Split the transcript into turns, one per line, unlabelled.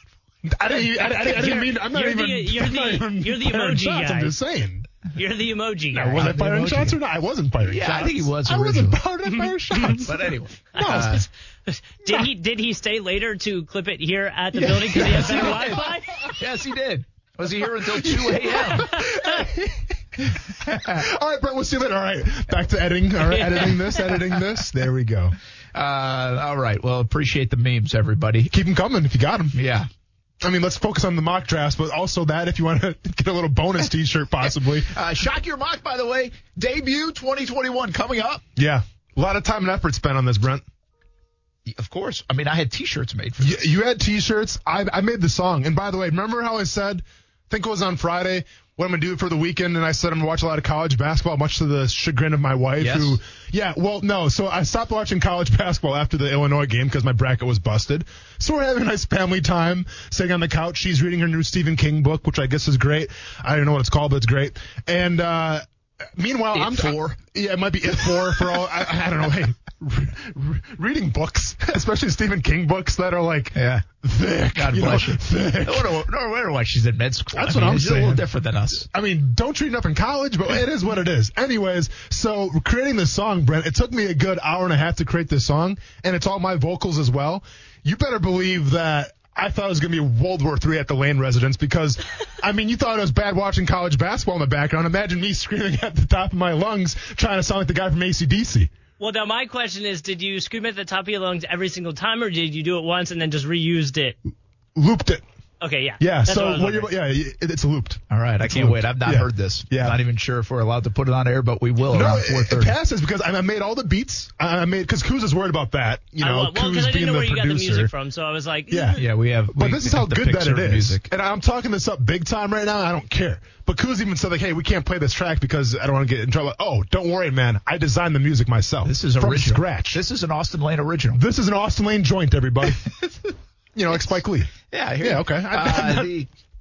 I didn't, I, I- I didn't mean. I'm not
You're the-
even.
you're
I'm not
the-
even
you're the
firing
emoji
shots,
guy.
I'm just saying.
You're the emoji
No,
guy.
was I
the
firing
emoji
shots
guy.
or not? I wasn't firing
Yeah,
shots.
I think he was
I wasn't
originally.
firing I fired shots.
But anyway,
no,
uh,
Did he did he stay later to clip it here at the building 'cause building because he has better Wi-Fi?
yes, he did. Was he here until 2 a.m.?
all right, Brett. We'll see you later. All right, back to editing. All right, editing this, editing this. There we go.
Uh, all right. Well, appreciate the memes, everybody.
Keep them coming if you got them.
Yeah.
I mean, let's focus on the mock drafts, but also that if you want to get a little bonus T-shirt, possibly.
Uh, Shock Your Mock, by the way, debut 2021 coming up.
Yeah, a lot of time and effort spent on this, Brent.
Of course. I mean, I had T-shirts made for
You, you had T-shirts. I, I made the song. And by the way, remember how I said, I think it was on Friday, what I'm gonna do for the weekend, and I said I'm gonna watch a lot of college basketball, much to the chagrin of my wife.
Yes.
Who, yeah, well, no. So I stopped watching college basketball after the Illinois game because my bracket was busted. So we're having a nice family time, sitting on the couch. She's reading her new Stephen King book, which I guess is great. I don't know what it's called, but it's great. And uh, meanwhile, I'm
four.
yeah, it might be it for for all I, I don't know. Hey, re- re- reading books, especially Stephen King books that are like
Yeah.
thick.
God
you know,
bless you.
thick.
No wonder, no wonder why she's in med school.
That's
I mean,
what I'm
it's A little
saying.
different than us.
I mean, don't treat it up in college, but it is what it is. Anyways, so creating this song, Brent, it took me a good hour and a half to create this song, and it's all my vocals as well. You better believe that I thought it was going to be World War III at the Lane residence because, I mean, you thought it was bad watching college basketball in the background. Imagine me screaming at the top of my lungs trying to sound like the guy from ACDC.
Well, now my question is, did you scream at the top of your lungs every single time, or did you do it once and then just reused it?
Looped it.
Okay, yeah.
Yeah,
That's
so
what I was
what you're,
wondering.
yeah, it- it's looped.
All right. I can't
Absolutely.
wait. I've not
Yeah.
heard this.
Yeah.
Not even sure if we're allowed to put it on air, but we will
No,
around
it,
4:30.
it passes because I I made all the beats. I I made because Kuz is worried about that. You
I
know,
wa- well,
Kuz
I
being
didn't know
the
where you got the
producer.
music from, so I was like,
Yeah.
yeah, we have.
But
we
this is how
the
good that it
Pixar
is.
Music.
And I'm talking this up big time right now. I don't care. But Kuz even said like, "Hey, we can't play this track because I don't want to get in trouble." Oh, don't worry, man. I designed the music myself.
This is
from
original.
scratch. This,
This is an Austin Lane original.
is an Austin Lane joint, everybody. you know, like Spike Lee.
Yeah, I hear
Yeah,
you.
okay. I-
Uh, the